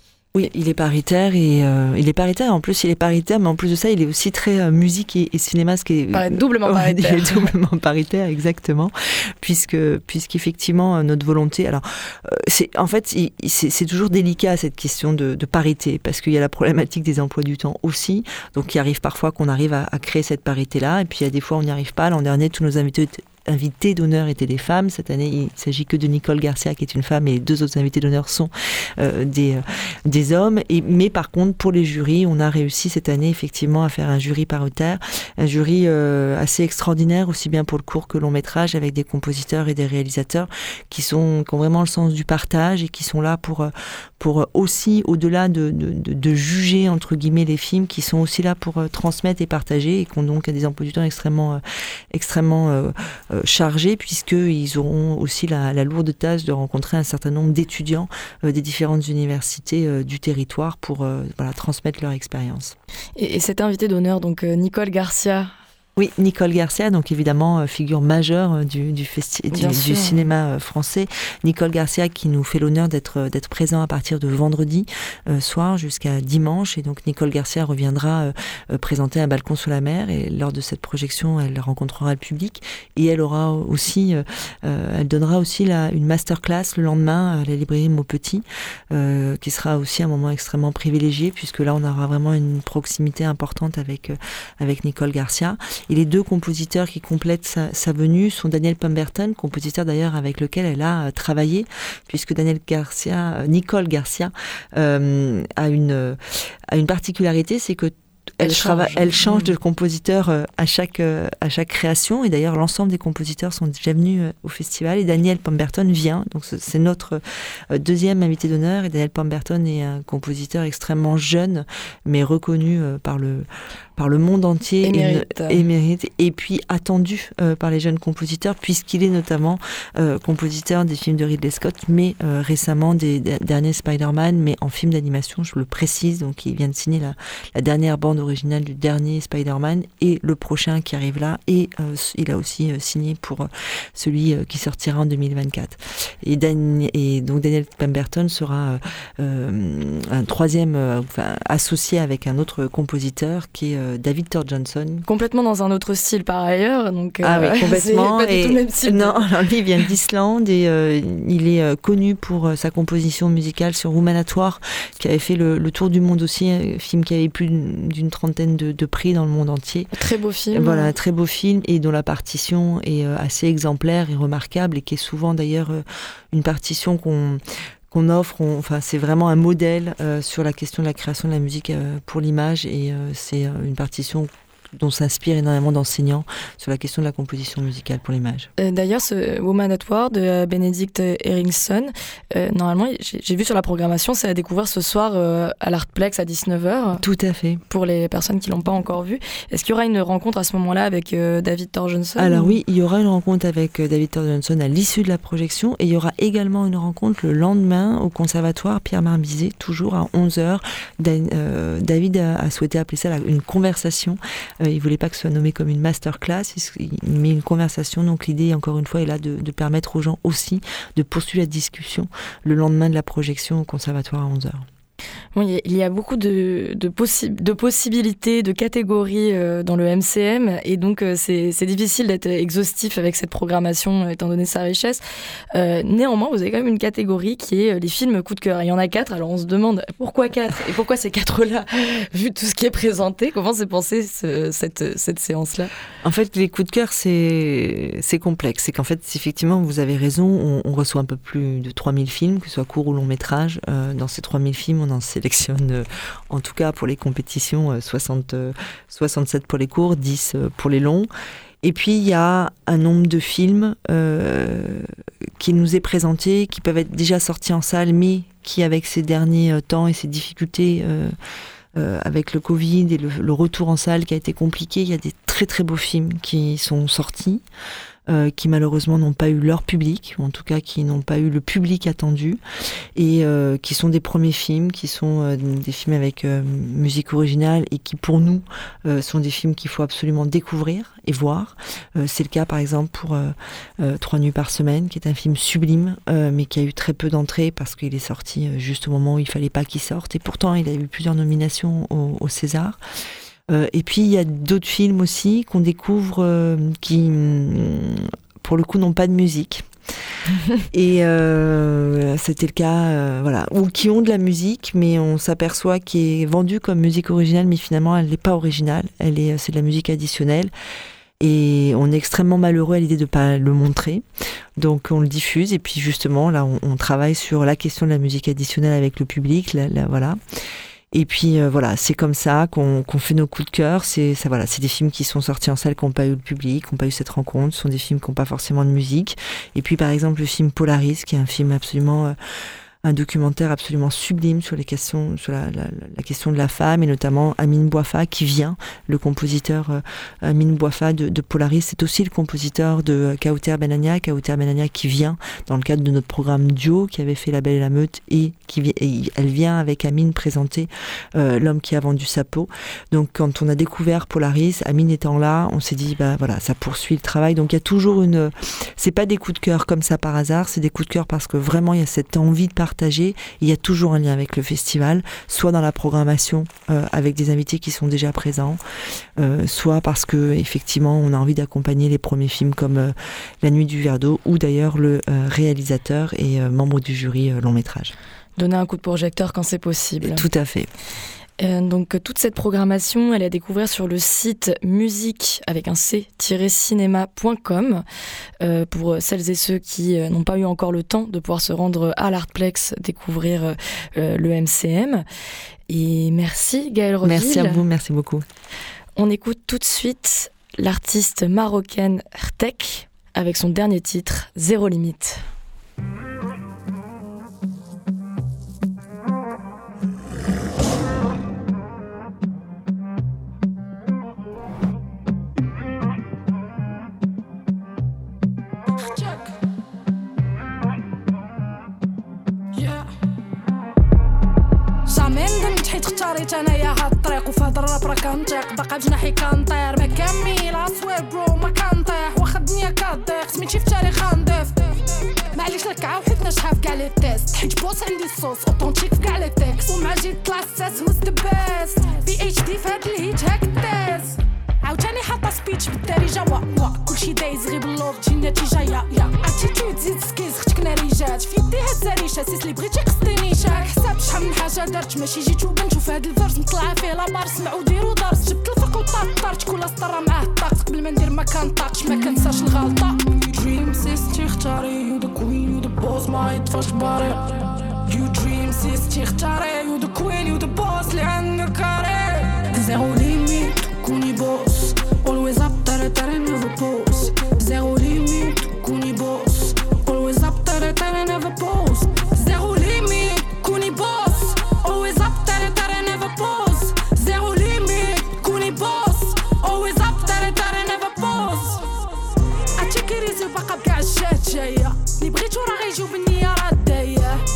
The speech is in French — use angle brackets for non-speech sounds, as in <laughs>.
Oui, il est paritaire et euh, il est paritaire. En plus, il est paritaire, mais en plus de ça, il est aussi très euh, musique et, cinéma, ce qui est doublement <laughs> paritaire. il est doublement paritaire, exactement, puisque puisqu'effectivement notre volonté. Alors, euh, c'est en fait, c'est toujours délicat cette question de, de parité parce qu'il y a la problématique des emplois du temps aussi. Donc, il arrive parfois qu'on arrive à, à créer cette parité là, et puis il y a des fois on n'y arrive pas. L'an dernier, tous nos invités invités d'honneur étaient des femmes. Cette année, il s'agit que de Nicole Garcia, qui est une femme, et deux autres invités d'honneur sont euh, des, euh, des hommes. Mais par contre, pour les jurys, on a réussi cette année effectivement à faire un jury paritaire, un jury euh, assez extraordinaire, aussi bien pour le court que long métrage, avec des compositeurs et des réalisateurs qui, sont, qui ont vraiment le sens du partage et qui sont là pour, pour aussi, au-delà de, de, de, juger, entre guillemets, les films, qui sont aussi là pour transmettre et partager et qui ont donc des emplois du temps extrêmement, extrêmement euh, chargés puisqu'ils auront aussi la, lourde tâche de rencontrer un certain nombre d'étudiants euh, des différentes universités euh, du territoire pour transmettre leur expérience. Et, et cet invité d'honneur, donc Nicole Garcia, oui, Nicole Garcia, donc évidemment euh, figure majeure euh, du, du, du, cinéma euh, français. Nicole Garcia qui nous fait l'honneur d'être d'être présent à partir de vendredi soir jusqu'à dimanche. Et donc Nicole Garcia reviendra présenter un balcon sous la mer. Et lors de cette projection, elle rencontrera le public et elle aura aussi, elle donnera aussi la, une masterclass le lendemain à la librairie Maupetit, qui sera aussi un moment extrêmement privilégié puisque là on aura vraiment une proximité importante avec avec Nicole Garcia. Et les deux compositeurs qui complètent sa, venue sont Daniel Pemberton, compositeur d'ailleurs avec lequel elle a euh, travaillé, puisque Daniel Garcia, euh, Nicole Garcia euh, a une a une particularité, c'est que elle, change. elle change de compositeur à chaque, à chaque création. Et d'ailleurs, l'ensemble des compositeurs sont déjà venus au festival. Et Daniel Pemberton vient. Donc, c'est notre deuxième invité d'honneur. Et Daniel Pemberton est un compositeur extrêmement jeune, mais reconnu par le, par le monde entier et mérite, et puis attendu euh, par les jeunes compositeurs puisqu'il est notamment euh, compositeur des films de Ridley Scott mais euh, récemment des, derniers Spider-Man mais en film d'animation je le précise donc il vient de signer la, la dernière bande originale du dernier Spider-Man et le prochain qui arrive là. Et il a aussi signé pour celui qui sortira en 2024. Et, et donc Daniel Pemberton sera un troisième associé avec un autre compositeur qui est David Thor Johnson. Complètement dans un autre style par ailleurs. Donc, ah oui, <laughs> complètement. Pas et... même style. Non, <laughs> lui il vient d'Islande et il est connu pour sa composition musicale sur Roumanatoire, qui avait fait le, tour du monde aussi, un film qui avait plus d'une trentaine de, prix dans le monde entier. Très beau film. Voilà, très beau film et dont la partition est euh, assez exemplaire et remarquable et qui est souvent d'ailleurs euh, une partition qu'on qu'on offre. enfin, c'est vraiment un modèle euh, sur la question de la création de la musique pour l'image et c'est une partition dont s'inspirent énormément d'enseignants sur la question de la composition musicale pour l'image. Euh, d'ailleurs, ce Woman at War de euh, Benedict Erickson, euh, normalement, j'ai vu sur la programmation, c'est à découvrir ce soir à l'Artplex à 19h. Tout à fait. Pour les personnes qui l'ont pas encore vu. Est-ce qu'il y aura une rencontre à ce moment-là avec David Thor Johnson Alors oui, il y aura une rencontre avec David Thor Johnson à l'issue de la projection et il y aura également une rencontre le lendemain au conservatoire Pierre Marbizet, toujours à 11h. David a souhaité appeler ça une conversation euh, il voulait pas que ce soit nommé comme une masterclass, mais une conversation. Donc l'idée, encore une fois, est là de, de, permettre aux gens aussi de poursuivre la discussion le lendemain de la projection au conservatoire à 11h il y a beaucoup de, possibilités, de catégories euh, dans le MCM, et donc euh, c'est difficile d'être exhaustif avec cette programmation, euh, étant donné sa richesse. néanmoins, vous avez quand même une catégorie qui est les films coup de cœur. Il y en a quatre, alors on se demande pourquoi quatre et pourquoi ces quatre-là, <laughs> vu tout ce qui est présenté? Comment s'est pensé cette, séance-là? En fait, les coups de cœur, c'est complexe. C'est qu'en fait, effectivement, vous avez raison, on, on, reçoit un peu plus de 3000 films, que ce soit court ou long métrage. dans ces 3000 films, on en sélectionne, euh, en tout cas pour les compétitions, 60, euh, 67 euh, pour les courts, 10 pour les longs. Et puis il y a un nombre de films qui nous est présenté, qui peuvent être déjà sortis en salle, mais qui avec ces derniers temps et ces difficultés avec le Covid et le, le, retour en salle qui a été compliqué, il y a des très très beaux films qui sont sortis. Euh, qui malheureusement n'ont pas eu leur public, ou en tout cas qui n'ont pas eu le public attendu, et euh, qui sont des premiers films, qui sont euh, des films avec musique originale et qui pour nous sont des films qu'il faut absolument découvrir et voir. C'est le cas par exemple pour Trois nuits par semaine, qui est un film sublime, mais qui a eu très peu d'entrées parce qu'il est sorti juste au moment où il fallait pas qu'il sorte, et pourtant il a eu plusieurs nominations au, au César. Euh, et puis il y a d'autres films aussi qu'on découvre euh, qui, mm, pour le coup, n'ont pas de musique. <laughs> et euh, c'était le cas, voilà, ou qui ont de la musique, mais on s'aperçoit qu'elle est vendue comme musique originale, mais finalement elle n'est pas originale. Elle est, c'est de la musique additionnelle. Et on est extrêmement malheureux à l'idée de ne pas le montrer. Donc on le diffuse et puis justement là on, travaille sur la question de la musique additionnelle avec le public. voilà. Et puis euh, voilà, c'est comme ça qu'on fait nos coups de cœur. C'est ça voilà, c'est des films qui sont sortis en salle, qui n'ont pas eu le public, qui n'ont pas eu cette rencontre. Ce sont des films qui n'ont pas forcément de musique. Et puis par exemple le film Polaris, qui est un film absolument euh, un documentaire absolument sublime sur les questions, sur la, question de la femme et notamment Amin Boifa qui vient, le compositeur euh, Amin Boifa de, Polaris, c'est aussi le compositeur de Kauter Benania, Kauter Benania qui vient dans le cadre de notre programme Duo qui avait fait La Belle et la Meute et qui elle vient avec Amin présenter euh, L'homme qui a vendu sa peau. Donc quand on a découvert Polaris, Amin étant là, on s'est dit bah voilà, ça poursuit le travail. Donc il y a toujours une, c'est pas des coups de cœur comme ça par hasard, c'est des coups de cœur parce que vraiment il y a cette envie de il y a toujours un lien avec le festival, soit dans la programmation euh, avec des invités qui sont déjà présents, euh, soit parce que effectivement on a envie d'accompagner les premiers films comme euh, La Nuit du verre d'eau ou d'ailleurs le réalisateur et membre du jury long métrage. Donner un coup de projecteur quand c'est possible. Tout à fait. Euh, donc toute cette programmation, elle est à découvrir sur le site musique avec un c-cinéma.com euh, pour celles et ceux qui euh, n'ont pas eu encore le temps de pouvoir se rendre à l'Artplex découvrir le MCM. Et merci Gaël Rodil. Merci à vous, merci beaucoup. On écoute tout de suite l'artiste marocaine Rtek avec son dernier titre Zéro limite. باقا ما ندمت حيت اختاريت أنايا هاد الطريق وفي هاد الراب راه كنطيق باقا بجناحي كنطير ما كامل اصوير برو ما كنطيح واخا الدنيا كضيق سميتي في تاريخ غندف معليش لك عاودنا شحال كاع لي تيست. حيت بوس عندي الصوص اوتونتيك في كاع لي تيكست ومع جيت كلاسات هوز ذا بيست بي اتش دي في هاد الهيت هاك تيست عاوتاني حاطة سبيتش بالدارجه وا وا. كلشي دايز غير باللوغ تجي النتيجة يا يا. اتيتود زيد سكيز ختك ناري جات في يديها الزريشة سيس لي بغيتي قصدي من حاجة درت ماشي جيت وبنت وفي هاد الفرس. مطلعه فيه لا بار سمعو ديرو درس. جبت الفرق وطرطرت كل سطره معاه الطاقس قبل ما ندير ما كنطاقش ما كنساش الغلطة. دريم سيستي اختاري. يو ذا كوين يو ذا بوس ما يطفاش باري. يو دريم سيستي اختاري. يو ذا كوين يو ذا بوس اللي عندك كاري. زيرو ليميت كوني بوس always up ترى ترى never pose زيرو ليميت كوني بوس always up ترى ترى never pose